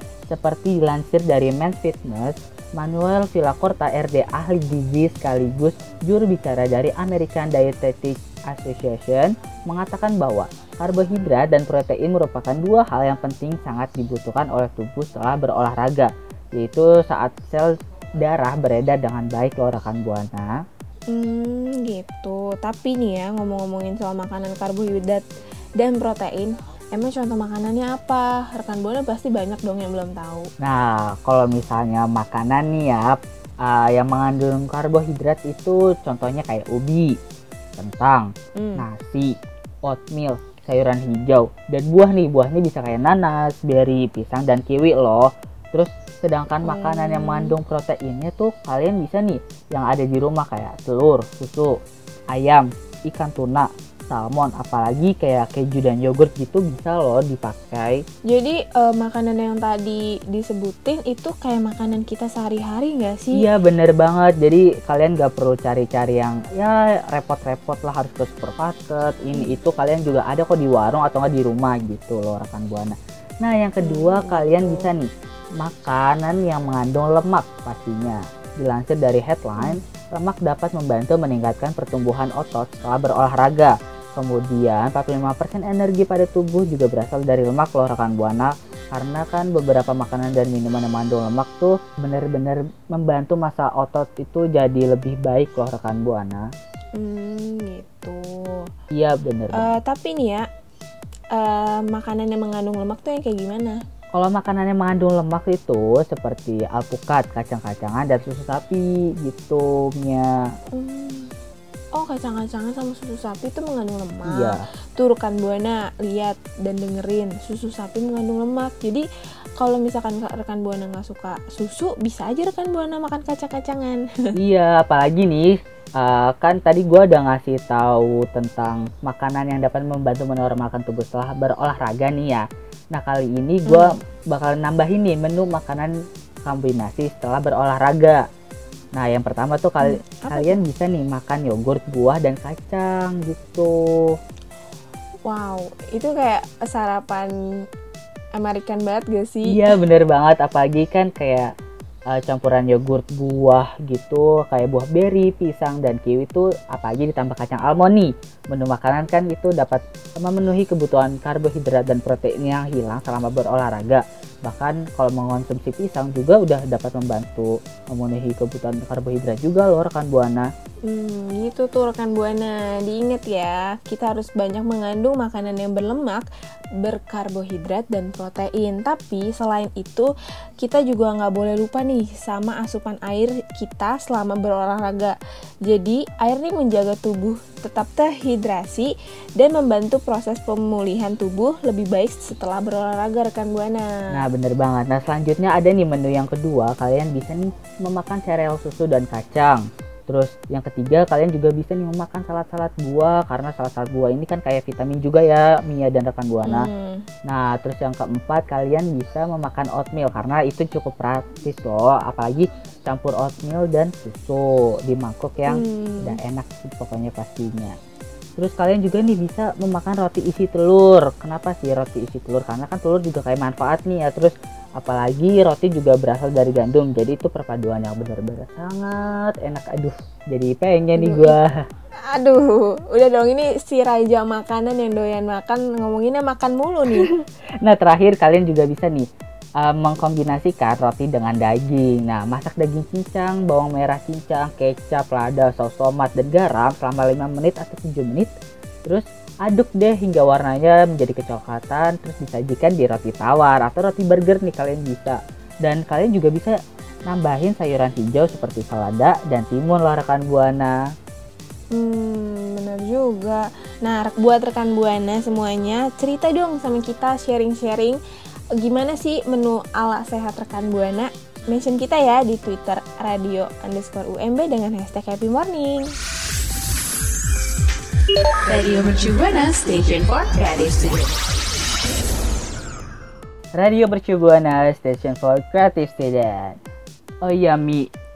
Seperti dilansir dari Men's Fitness, Manuel Villacorta RD ahli gizi sekaligus juru bicara dari American Dietetic Association mengatakan bahwa karbohidrat dan protein merupakan dua hal yang penting sangat dibutuhkan oleh tubuh setelah berolahraga, yaitu saat sel darah beredar dengan baik loh rekan buana. Hmm gitu. Tapi nih ya ngomong-ngomongin soal makanan karbohidrat dan protein, emang contoh makanannya apa? Rekan buana pasti banyak dong yang belum tahu. Nah, kalau misalnya makanan nih ya uh, yang mengandung karbohidrat itu contohnya kayak ubi, kentang, Hmm. nasi, oatmeal, sayuran hijau, dan buah nih. Buahnya bisa kayak nanas, beri, pisang, dan kiwi loh. Terus sedangkan makanan yang Hmm. mengandung proteinnya tuh kalian bisa nih yang ada di rumah kayak telur, susu, ayam, ikan tuna, salmon, apalagi kayak keju dan yogurt gitu bisa loh dipakai. Jadi eh, makanan yang tadi disebutin itu kayak makanan kita sehari-hari nggak sih? Iya bener banget. Jadi kalian gak perlu cari-cari yang ya repot-repot lah harus ke supermarket. Ini itu kalian juga ada kok di warung atau nggak di rumah gitu loh rekan buana. Nah yang kedua kalian bisa nih makanan yang mengandung lemak pastinya. Dilansir dari headline, lemak dapat membantu meningkatkan pertumbuhan otot setelah berolahraga. Kemudian 45% energi pada tubuh juga berasal dari lemak loh rekan buana karena kan beberapa makanan dan minuman yang mengandung lemak tuh benar-benar membantu masa otot itu jadi lebih baik loh rekan buana. Hmm gitu. Iya banget. Eh, tapi nih ya eh, makanan yang mengandung lemak tuh yang kayak gimana? Kalau makanan yang mengandung lemak itu seperti alpukat, kacang-kacangan dan susu sapi gitu. Hmm. Oh kacang-kacangan sama susu sapi itu mengandung lemak. Iya. Tuh rekan buana lihat dan dengerin susu sapi mengandung lemak. Jadi kalau misalkan ka- rekan buana nggak suka susu, bisa aja rekan buana makan kacang-kacangan. iya, apalagi nih eh, kan tadi gua udah ngasih tahu tentang makanan yang dapat membantu menormalkan tubuh setelah berolahraga nih ya. Nah kali ini gua bakal nambahin nih menu makanan kombinasi setelah berolahraga. Nah yang pertama tuh kali apa kalian bisa nih makan yogurt, buah dan kacang gitu. Wow, itu kayak sarapan American banget gak sih? Iya bener banget apalagi kan kayak uh, campuran yogurt buah gitu kayak buah beri, pisang dan kiwi itu apalagi ditambah kacang almond nih. Menu makanan kan itu dapat memenuhi kebutuhan karbohidrat dan protein yang hilang selama berolahraga. Bahkan kalau mengonsumsi pisang juga udah dapat membantu memenuhi kebutuhan karbohidrat juga loh rekan buana. Hmm, gitu tuh rekan buana. Diingat ya, kita harus banyak mengandung makanan yang berlemak, berkarbohidrat dan protein. Tapi selain itu, kita juga nggak boleh lupa nih sama asupan air kita selama berolahraga. Jadi, air nih menjaga tubuh tetap terhidrasi dan membantu proses pemulihan tubuh lebih baik setelah berolahraga rekan buana. Nah bener banget. Nah selanjutnya ada nih menu yang kedua. Kalian bisa nih memakan sereal susu dan kacang. Terus yang ketiga kalian juga bisa nih memakan salad-salad buah karena salad-salad buah ini kan kayak vitamin juga ya Mia dan rekan buana. Hmm. Nah terus yang keempat kalian bisa memakan oatmeal karena itu cukup praktis loh. Apalagi campur oatmeal dan susu di mangkok yang Hmm. udah enak sih pokoknya pastinya. Terus kalian juga nih bisa memakan roti isi telur. Kenapa sih roti isi telur? Karena kan telur juga kayak manfaat nih ya. Terus apalagi roti juga berasal dari gandum. Jadi itu perpaduan yang benar-benar sangat enak. Aduh, jadi pengen nih gua. Aduh, udah dong ini si raja makanan yang doyan makan ngomonginnya makan mulu nih. Nah terakhir kalian juga bisa nih uh, mengkombinasikan roti dengan daging. Nah masak daging cincang, bawang merah cincang, kecap, lada, saus tomat dan garam selama 5 menit atau 7 menit. Terus aduk deh hingga warnanya menjadi kecoklatan terus disajikan di roti tawar atau roti burger nih kalian bisa. Dan kalian juga bisa nambahin sayuran hijau seperti selada dan timun loh rekan buana. Hmm, benar juga. Nah, buat rekan buana semuanya, cerita dong sama kita sharing-sharing gimana sih menu ala sehat rekan buana. Mention kita ya di Twitter radio underscore UMB dengan hashtag Happy Morning. Radio Mercu Buana Station for Creative Studio. Radio Mercu Buana Station for Creative Student. Oh iya Mi,